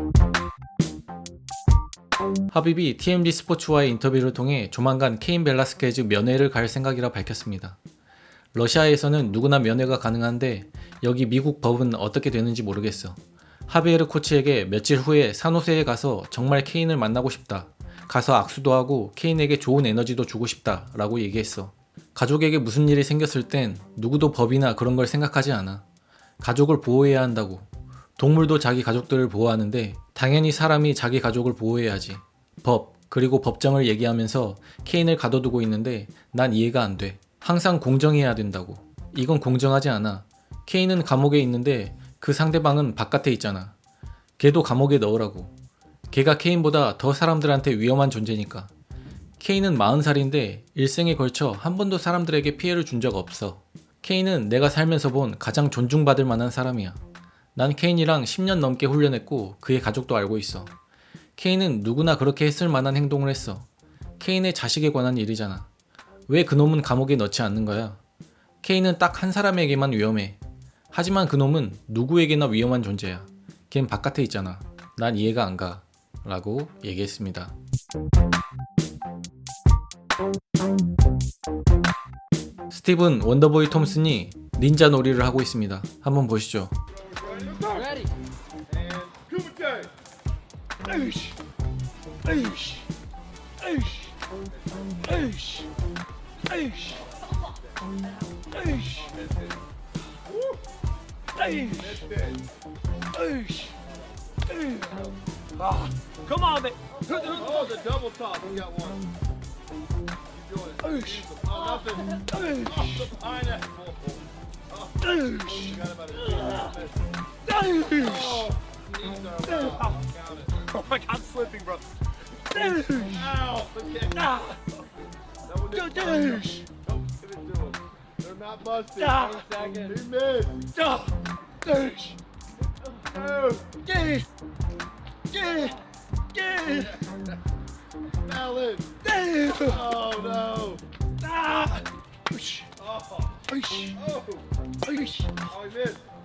하비비 TMZ 스포츠와의 인터뷰를 통해 조만간 케인 벨라스케즈 면회를 갈 생각이라 밝혔습니다. 러시아에서는 누구나 면회가 가능한데 여기 미국 법은 어떻게 되는지 모르겠어. 하비에르 코치에게 며칠 후에 산호세에 가서 정말 케인을 만나고 싶다. 가서 악수도 하고 케인에게 좋은 에너지도 주고 싶다. 라고 얘기했어. 가족에게 무슨 일이 생겼을 땐 누구도 법이나 그런 걸 생각하지 않아. 가족을 보호해야 한다고. 동물도 자기 가족들을 보호하는데 당연히 사람이 자기 가족을 보호해야지. 법, 그리고 법정을 얘기하면서 케인을 가둬두고 있는데 난 이해가 안 돼. 항상 공정해야 된다고. 이건 공정하지 않아. 케인은 감옥에 있는데 그 상대방은 바깥에 있잖아. 걔도 감옥에 넣으라고. 걔가 케인보다 더 사람들한테 위험한 존재니까. 케인은 40살인데 일생에 걸쳐 한 번도 사람들에게 피해를 준 적 없어. 케인은 내가 살면서 본 가장 존중받을 만한 사람이야. 난 케인이랑 10년 넘게 훈련했고 그의 가족도 알고 있어. 케인은 누구나 그렇게 했을 만한 행동을 했어. 케인의 자식에 관한 일이잖아. 왜 그놈은 감옥에 넣지 않는 거야? 케인은 딱 한 사람에게만 위험해. 하지만 그놈은 누구에게나 위험한 존재야. 걘 바깥에 있잖아. 난 이해가 안 가. 라고 얘기했습니다. 스티븐 원더보이 톰슨이 닌자 놀이를 하고 있습니다. 한번 보시죠. Eish. Eish. Eish. Eish. Eish. Ah, come on, man. Oh, the double top. We got one. Oosh. Oh. Oosh. Oosh. Oosh. Oh, my god, I'm slipping, bro. Ow. Okay. Ah. do this. They're not busted. Stop. He missed. Stop. This. Get Get Get This. Melon. Oh no. Stop. Push. Push. Push. Oh, he missed.